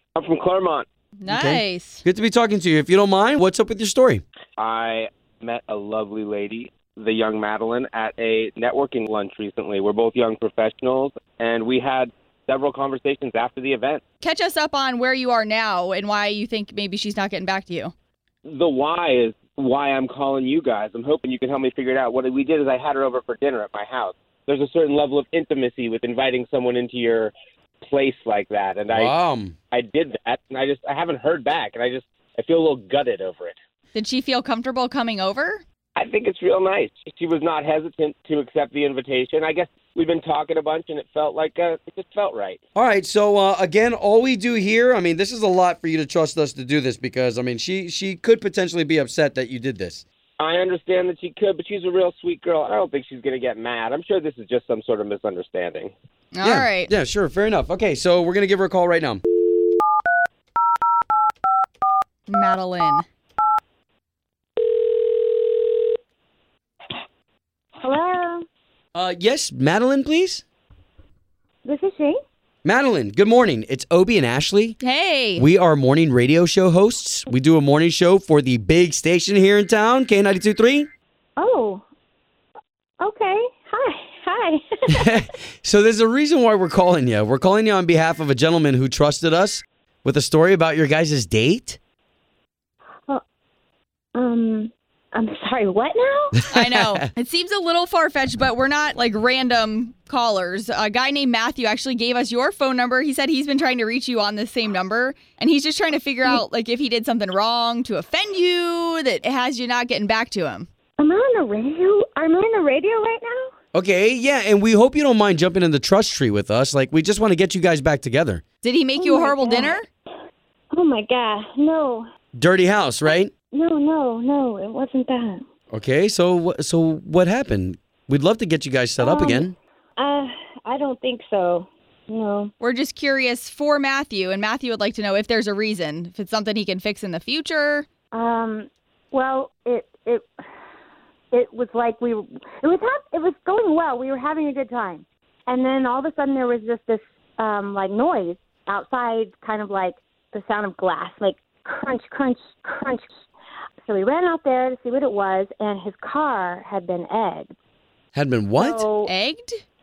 I'm from Claremont. Nice. Good to be talking to you. If you don't mind, what's up with your story? I met a lovely lady, the young Madeline, at a networking lunch recently. We're both young professionals, and we had several conversations after the event. Catch us up on where you are now and why you think maybe she's not getting back to you. The why is why I'm calling you guys. I'm hoping you can help me figure it out. What we did is I had her over for dinner at my house. There's a certain level of intimacy with inviting someone into your place like that, and I Wow. I did that, and I just I haven't heard back, and I just I feel a little gutted over it. Did she feel comfortable coming over? I think it's real nice. She was not hesitant to accept the invitation. I guess we've been talking a bunch, and it felt like uh, it just felt right. All right. So uh, again, all we do here, I mean, this is a lot for you to trust us to do this because I mean, she she could potentially be upset that you did this. I understand that she could, but she's a real sweet girl. I don't think she's going to get mad. I'm sure this is just some sort of misunderstanding. All right. yeah. Yeah. Sure. Fair enough. Okay. So we're gonna give her a call right now. Madeline. Hello, Uh, yes, Madeline, please. this is she. Madeline. Good morning. It's Obie and Ashley. Hey. We are morning radio show hosts. We do a morning show for the big station here in town, K92.3. Oh, okay. Hi, hi. so there's a reason why we're calling you. We're calling you on behalf of a gentleman who trusted us with a story about your guys' date. um, I'm sorry. What now? I know. It seems a little far fetched, but we're not like random callers. A guy named Matthew actually gave us your phone number. He said he's been trying to reach you on the same number, and he's just trying to figure out like if he did something wrong to offend you that has you not getting back to him. Am I on the radio? Am I on the radio right now? Okay, yeah, and we hope you don't mind jumping in the trust tree with us. Like, we just want to get you guys back together. Did he make you a horrible dinner? Oh my god, no, Dirty house, right? no, no, no. It wasn't that. Okay, so wh- so what happened? We'd love to get you guys set up Um, again. Uh, I don't think so. No. We're just curious for Matthew, and Matthew would like to know if there's a reason, if it's something he can fix in the future. Um. Well, it it it was like we it was hap- it was going well. We were having a good time, and then all of a sudden there was just this um like noise outside, kind of like the sound of glass, like crunch, crunch, crunch. So we ran out there to see what it was, and his car had been egged. Had been what? So Egged?